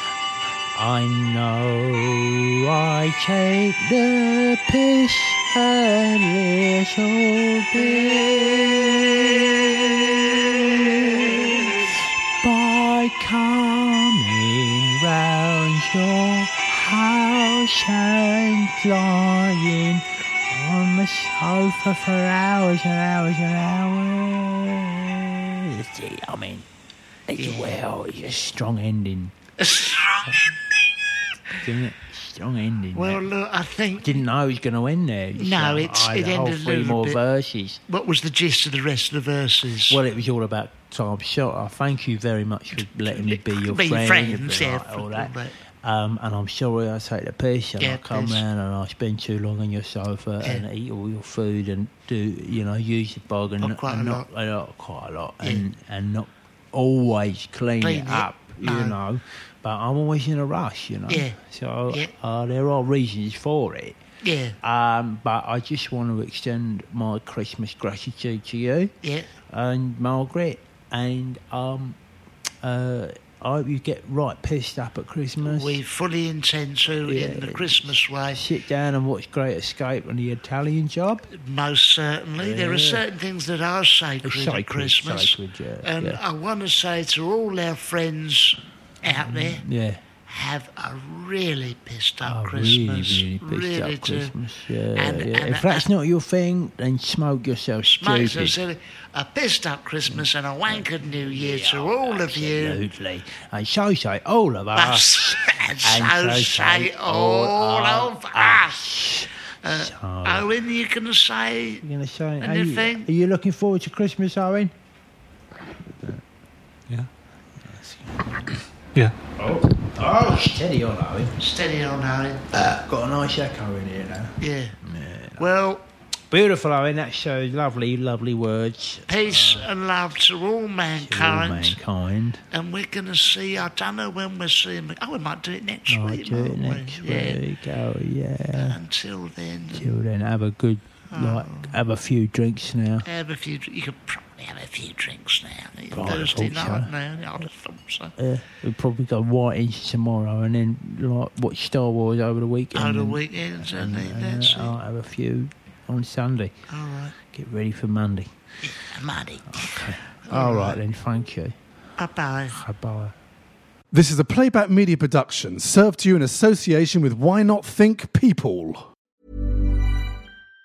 I know I take the piss a little bit by coming round your house and lying on the sofa for hours and hours and hours. See, I mean, it's well, it's a oh, strong ending, isn't it? Strong ending. well, that. look, I think. didn't know it was going to end there. No, it's- I had it a whole ended a three little more bit- verses. What was the gist of the rest of the verses? Well, it was all about Tom Shot. I thank you very much for letting me be your Be friend. friends, and yeah, all- all for- that. all Um, and I'm sorry I take the piss and I Yeah, come piss. round and I spend too long on your sofa Yeah. and eat all your food and do, you know, use the bog and, Oh, quite and a not, a lot, quite a lot, and, and not always clean, Clean it it, up, you no. know. But I'm always in a rush, you know. Yeah. So Yeah. Uh, there are reasons for it. yeah, Um, but I just want to extend my Christmas gratitude to you yeah. and Margaret. And um, uh, I hope you get right pissed up at Christmas. We fully intend to in the Christmas way. Sit down and watch Great Escape and the Italian Job. Most certainly. There are Yeah. Oh, certain things that are sacred, Sacred, at Christmas. sacred, yeah, and yeah. I want to say to all our friends out there, Mm-hmm. Yeah, have a really pissed up Oh, Christmas. really, really pissed Really up do. Christmas. Yeah, And- yeah. and- if that's not your thing, then smoke yourself Might as well stupid. say a pissed up Christmas and a wankered New Year to all of you. Absolutely. And so say all of us. Us. And so say all of us. Uh, Owen, you can say You're gonna say are Oh. you, Anything? are you looking forward to Christmas, Owen? Yeah. Yeah. Oh, steady on, Owen. steady on, Owen. Got a nice echo in here now. Yeah. Well, Beautiful, Owen. That shows lovely, lovely words. peace and love to all mankind. All mankind. And we're going to see, I don't know when we're seeing. Oh, we might do it next Might week. do it mightn't next we? Yeah. week. Oh, yeah. Until then, Till then, have a good, Oh. like, have a few drinks now. have a few. You could probably have a few drinks now. It's Right, I Thursday thought night so. now. I'd have thought so. Yeah, we'll Uh, probably go right into tomorrow and then, like, watch Star Wars over the weekend. Over the and- weekends, and and, then uh, that's it. I'll have a few on Sunday. All right. Get ready for Monday. Money. All right then, thank you. Bye bye. Bye-bye. This is a playback media production served to you in association with Why Not Think People.